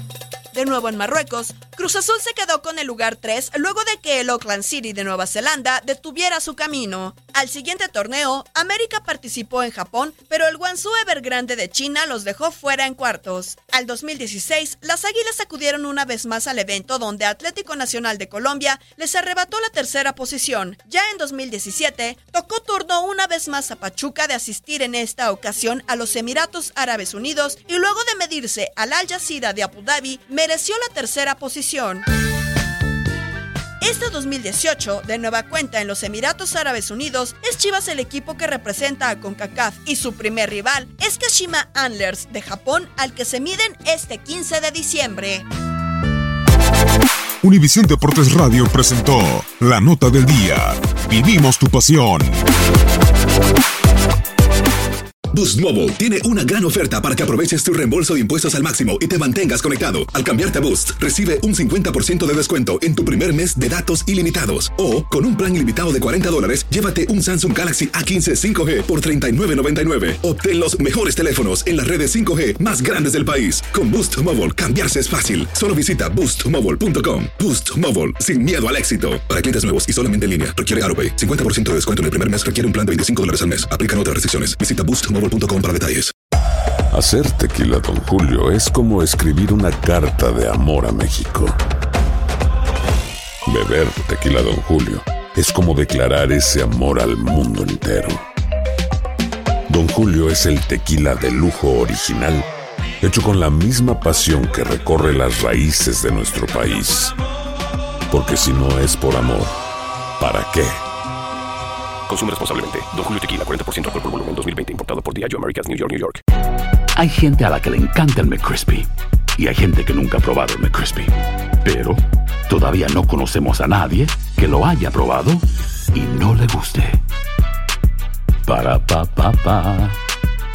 De nuevo en Marruecos, Cruz Azul se quedó con el lugar 3 luego de que el Auckland City de Nueva Zelanda detuviera su camino. Al siguiente torneo, América participó en Japón, pero el Guangzhou Evergrande de China los dejó fuera en cuartos. Al 2016, las Águilas acudieron una vez más al evento donde Atlético Nacional de Colombia les arrebató la tercera posición. Ya en 2017, tocó turno una vez más a Pachuca de asistir en esta ocasión a los Emiratos Árabes Unidos y luego de medirse al Al Jazeera de Abu Dhabi, mereció la tercera posición. Este 2018, de nueva cuenta en los Emiratos Árabes Unidos, es Chivas el equipo que representa a CONCACAF y su primer rival es Kashima Antlers de Japón al que se miden este 15 de diciembre. Univisión Deportes Radio presentó La Nota del Día. Vivimos tu pasión. Boost Mobile tiene una gran oferta para que aproveches tu reembolso de impuestos al máximo y te mantengas conectado. Al cambiarte a Boost, recibe un 50% de descuento en tu primer mes de datos ilimitados. O, con un plan ilimitado de 40 dólares, llévate un Samsung Galaxy A15 5G por $39.99. Obtén los mejores teléfonos en las redes 5G más grandes del país. Con Boost Mobile, cambiarse es fácil. Solo visita boostmobile.com. Boost Mobile, sin miedo al éxito. Para clientes nuevos y solamente en línea, requiere AroPay. 50% de descuento en el primer mes requiere un plan de 25 dólares al mes. Aplican otras restricciones. Visita para detalles. Hacer tequila, Don Julio, es como escribir una carta de amor a México. Beber tequila, Don Julio, es como declarar ese amor al mundo entero. Don Julio es el tequila de lujo original, hecho con la misma pasión que recorre las raíces de nuestro país. Porque si no es por amor, ¿para qué? Consume responsablemente. Don Julio Tequila, 40% alcohol por volumen, 2020. Importado por Diageo Americas, New York, New York. Hay gente a la que le encanta el McCrispy. Y hay gente que nunca ha probado el McCrispy. Pero todavía no conocemos a nadie que lo haya probado y no le guste. Para, pa, pa, pa.